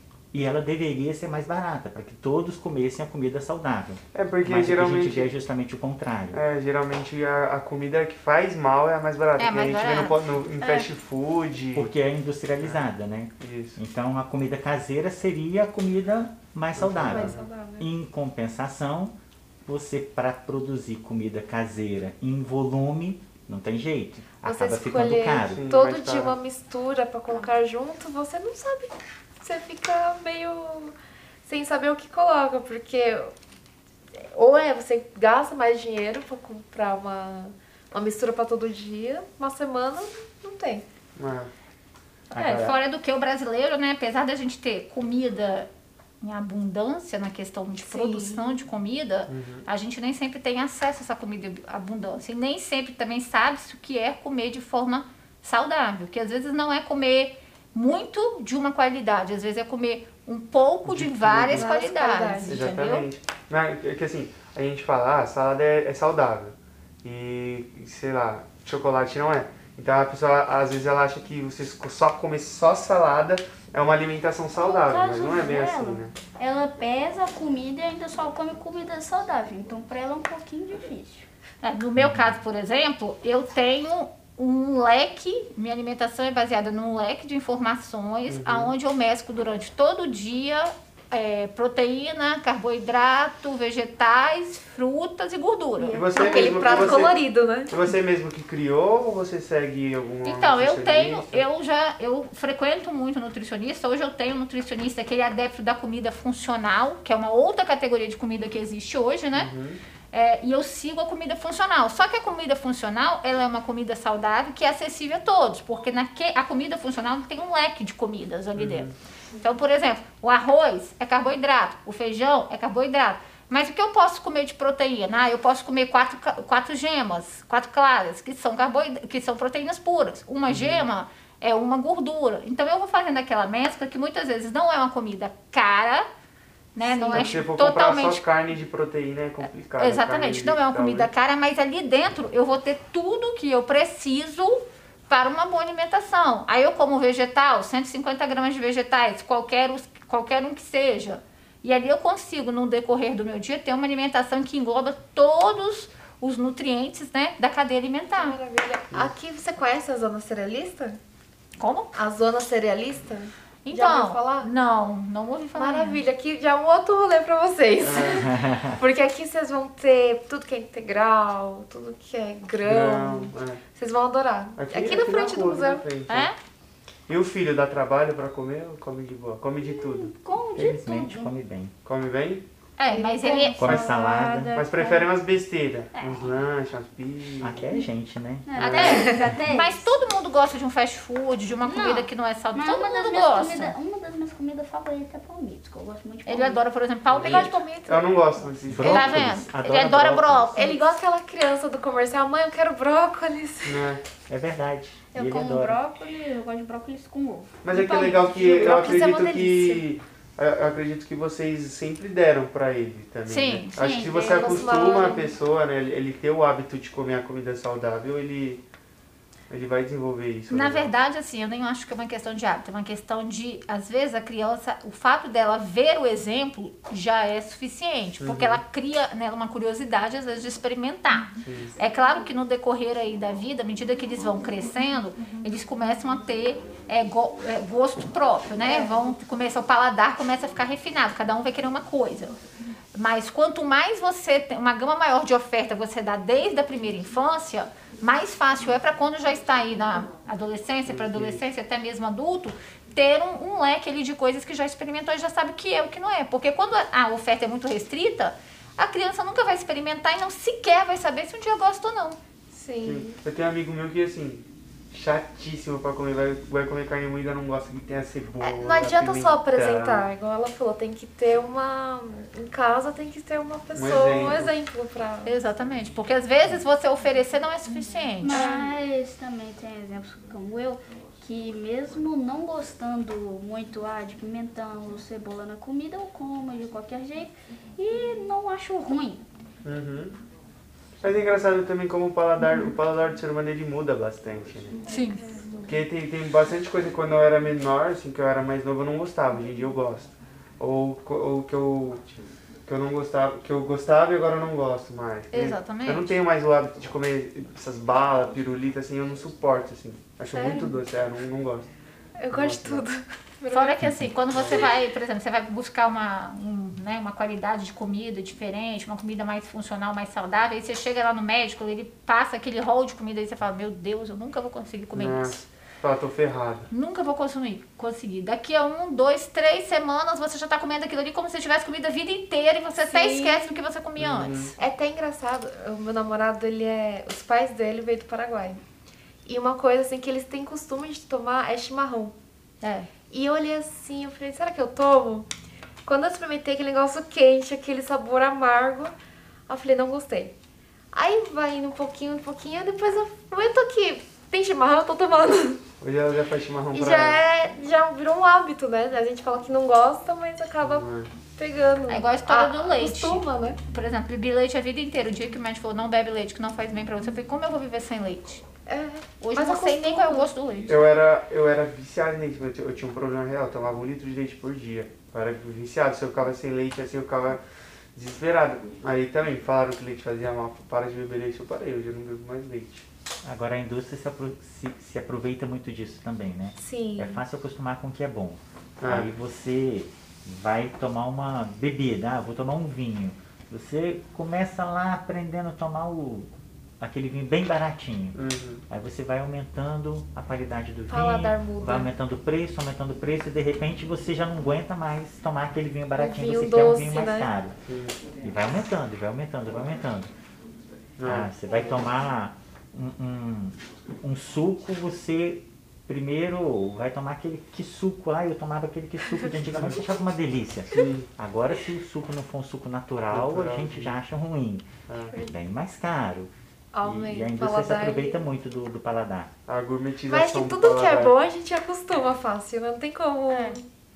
e ela deveria ser mais barata para que todos comessem a comida saudável. É porque Mas o que a geralmente. gente vê é justamente o contrário. É, geralmente a, a comida que faz mal é a mais barata. É a que mais a gente vê no, barata. É. po- no- em fast food. Porque é industrializada, né? Isso. Então a comida caseira seria a comida mais Ah, saudável. Mais saudável. Em compensação, você para produzir comida caseira em volume, não tem jeito. Você acaba ficando escolher caro. Sim, todo mais dia caro. uma mistura pra colocar junto, você não sabe. Você fica meio sem saber o que coloca, porque ou é você gasta mais dinheiro pra comprar uma, uma mistura pra todo dia, uma semana não tem. Ah, É, Agora- fora do que o brasileiro, né? Apesar da gente ter comida em abundância na questão de produção de comida, a gente nem sempre tem acesso a essa comida em abundância. E nem sempre também sabe-se o que é comer de forma saudável. Que às vezes não é comer muito de uma qualidade, às vezes é comer um pouco de, várias, Várias qualidades, qualidades. entendeu? exatamente. Não, é que- é que assim, a gente fala, ah, salada é, é saudável. E, sei lá, chocolate não é. Então a pessoa, às vezes, ela acha que você só comer só salada é uma alimentação saudável, mas não é bem dela, assim, né? Ela pesa a comida e ainda só come comida saudável. Então pra ela é um pouquinho difícil. É, No meu caso, por exemplo, eu tenho um leque, minha alimentação é baseada num leque de informações, Uhum. aonde eu mesclo durante todo o dia é, proteína, carboidrato, vegetais, frutas e gordura. E você Aquele É mesmo, prato você, colorido, né? é Você mesmo que criou ou você segue algum Então, eu tenho, é nutricionista? eu já, eu frequento muito nutricionista, hoje eu tenho um nutricionista que ele é adepto da comida funcional, que é uma outra categoria de comida que existe hoje, né? Uhum. É, e eu sigo a comida funcional. Só que a comida funcional, ela é uma comida saudável que é acessível a todos, porque na que, a comida funcional tem um leque de comidas Uhum. ali dentro. Então, por exemplo, o arroz é carboidrato, o feijão é carboidrato. Mas o que eu posso comer de proteína? Ah, eu posso comer quatro, ca- quatro gemas, quatro claras, que são, carboid... que são proteínas puras. Uma Uhum. gema é uma gordura. Então eu vou fazendo aquela mescla que muitas vezes não é uma comida cara, né? não é Porque Então, se for tipo, comprar totalmente só carne de proteína é complicado. Exatamente, carne não é uma vegetal, comida né? cara, mas ali dentro eu vou ter tudo que eu preciso para uma boa alimentação. Aí eu como vegetal, 150 gramas de vegetais, qualquer, os- qualquer um que seja. E ali eu consigo, no decorrer do meu dia, ter uma alimentação que engloba todos os nutrientes né, da cadeia alimentar. Ah, Maravilha. Aqui você conhece a zona cerealista? Como? A zona cerealista? Então, Já ouviu falar? não, não ouvi falar. Maravilha, aqui já é um outro rolê pra vocês. Porque aqui vocês vão ter tudo que é integral, tudo que é grão. Não, é. Vocês vão adorar. Aqui, na né? frente do rua, museu. na frente, É? E o filho dá trabalho pra comer ou come de boa? Come de tudo. Com de Felizmente tudo. come bem. Come bem, É, mas ele. Come salada. mas prefere umas besteiras. Uns lanches, umas pizzas. Aqui é gente, né? Até, é. Até. mas todo mundo gosta de um fast food, de uma Não. comida que não é saudável. Todo Mas uma das mundo minhas gosta. comidas- uma das minhas comidas favoritas é palmito, que eu gosto muito de Ele adora, por exemplo, Eu gosto de palmito. palmito. Eu não gosto desse Bro- Tá Brócolis. vendo? Adora Ele adora brócolis. brócolis. Ele é igual aquela criança do comercial, mãe, eu quero brócolis. né? É verdade. E Eu ele como adora. brócolis, eu gosto de brócolis com ovo. Mas E é que é palmito. legal que E o eu brócolis é uma acredito delícia. que. Eu eu acredito que vocês sempre deram pra ele também. Sim, né? Acho sim, que se você eles acostuma a falaram. pessoa, né? Ele, ele ter o hábito de comer a comida saudável, ele. Ele vai desenvolver isso. Na né? verdade, assim, eu nem acho que é uma questão de hábito, é uma questão de, às vezes, a criança, o fato dela ver o exemplo já é suficiente, porque ela cria nela uma curiosidade, às vezes, de experimentar. É claro que no decorrer aí da vida, à medida que eles vão crescendo, eles começam a ter é, go- é, gosto próprio, né? Vão, começa, o paladar começa a ficar refinado, cada um vai querer uma coisa. Mas quanto mais você tem uma gama maior de oferta você dá desde a primeira infância, mais fácil é para quando já está aí na adolescência, para adolescência, até mesmo adulto, ter um, um leque ali de coisas que já experimentou e já sabe o que é, o que não é. Porque quando a- a oferta é muito restrita, a criança nunca vai experimentar e não sequer vai saber se um dia gosta ou não. Sim. Sim. Eu tenho um amigo meu que, assim, chatíssimo pra comer, vai, vai comer carne moída, não gosta que tenha cebola. É, não adianta só pimentão. apresentar, igual ela falou, tem que ter uma. Em casa tem que ter uma pessoa, um exemplo, pra. Exatamente. Porque às vezes você oferecer não é suficiente. Mas também tem exemplos como eu, que mesmo não gostando muito ah, de pimentão ou cebola na comida, eu como de qualquer jeito e não acho ruim. Uhum. Mas é engraçado também como o paladar, o paladar do ser humano ele muda bastante, né? Sim. Porque tem, tem bastante coisa que quando eu era menor, assim, que eu era mais novo, eu não gostava, hoje em dia eu gosto. Ou, co- ou que eu que eu não gostava, que eu gostava e agora eu não gosto mais. né? Exatamente. Eu não tenho mais o hábito de comer essas balas, pirulita, assim, eu não suporto, assim. Acho Sério? muito doce, é, eu não, não gosto. Eu gosto de tudo. Fora que assim, quando você vai, por exemplo, você vai buscar uma, um, né, uma qualidade de comida diferente, uma comida mais funcional, mais saudável, aí você chega lá no médico, ele passa aquele rol de comida e você fala, meu Deus, eu nunca vou conseguir comer isso. Nossa, fala, tô ferrado. Nunca vou consumir, conseguir. Daqui a um, dois, três semanas você já tá comendo aquilo ali como se tivesse comido a vida inteira e você até Sim. esquece do que você comia antes. É até engraçado, o meu namorado, ele é. Os pais dele veio do Paraguai. E uma coisa assim que eles têm costume de tomar é chimarrão. É. E eu olhei assim, eu falei, será que eu tomo? Quando eu experimentei aquele negócio quente, aquele sabor amargo, eu falei, não gostei. Aí vai indo um pouquinho, um pouquinho, depois eu eu tô aqui. Tem chimarrão, eu tô tomando. Hoje ela já faz chimarrão E pra já ela. é, já virou um hábito, né? A gente fala que não gosta, mas acaba Hum. pegando. É igual a história do leite. Costuma, né? Por exemplo, bebi leite a vida inteira. O dia que o médico falou, não bebe leite, que não faz bem pra você, eu falei, como eu vou viver sem leite? É. Hoje Mas eu não sei nem acostuma. qual é o gosto do leite. Eu era, eu era viciado em leite, mas eu tinha- eu tinha um problema real, eu tomava um litro de leite por dia. Eu era viciado, se eu ficava sem leite, assim, eu ficava desesperado. Aí também falaram que leite fazia mal, para de beber leite, eu parei, hoje eu não bebo mais leite. Agora a indústria se, apro- se- se aproveita muito disso também, né? Sim. É fácil acostumar com o que é bom. Ah. Aí você vai tomar uma bebida, ah, vou tomar um vinho. Você começa lá aprendendo a tomar o, aquele vinho bem baratinho. Uhum. Aí você vai aumentando a qualidade do Paladar vinho, muda. vai aumentando o preço, aumentando o preço e de repente você já não aguenta mais tomar aquele vinho baratinho, vinho você doce, quer um vinho mais né? caro. Sim. E vai aumentando, e vai aumentando, e vai aumentando. Ah. Ah, você vai tomar um, um- um suco, você primeiro vai tomar aquele que suco lá, eu tomava aquele que suco de antigamente, achava uma delícia. Agora se o suco não for um suco natural, Natural, a gente sim. já acha ruim. Ah. É bem mais caro. Aumenta e, e a o indústria se paladar aproveita e- muito do, do paladar. A gourmetização Mas que do tudo que é paladar. bom a gente acostuma fácil, né? não tem como.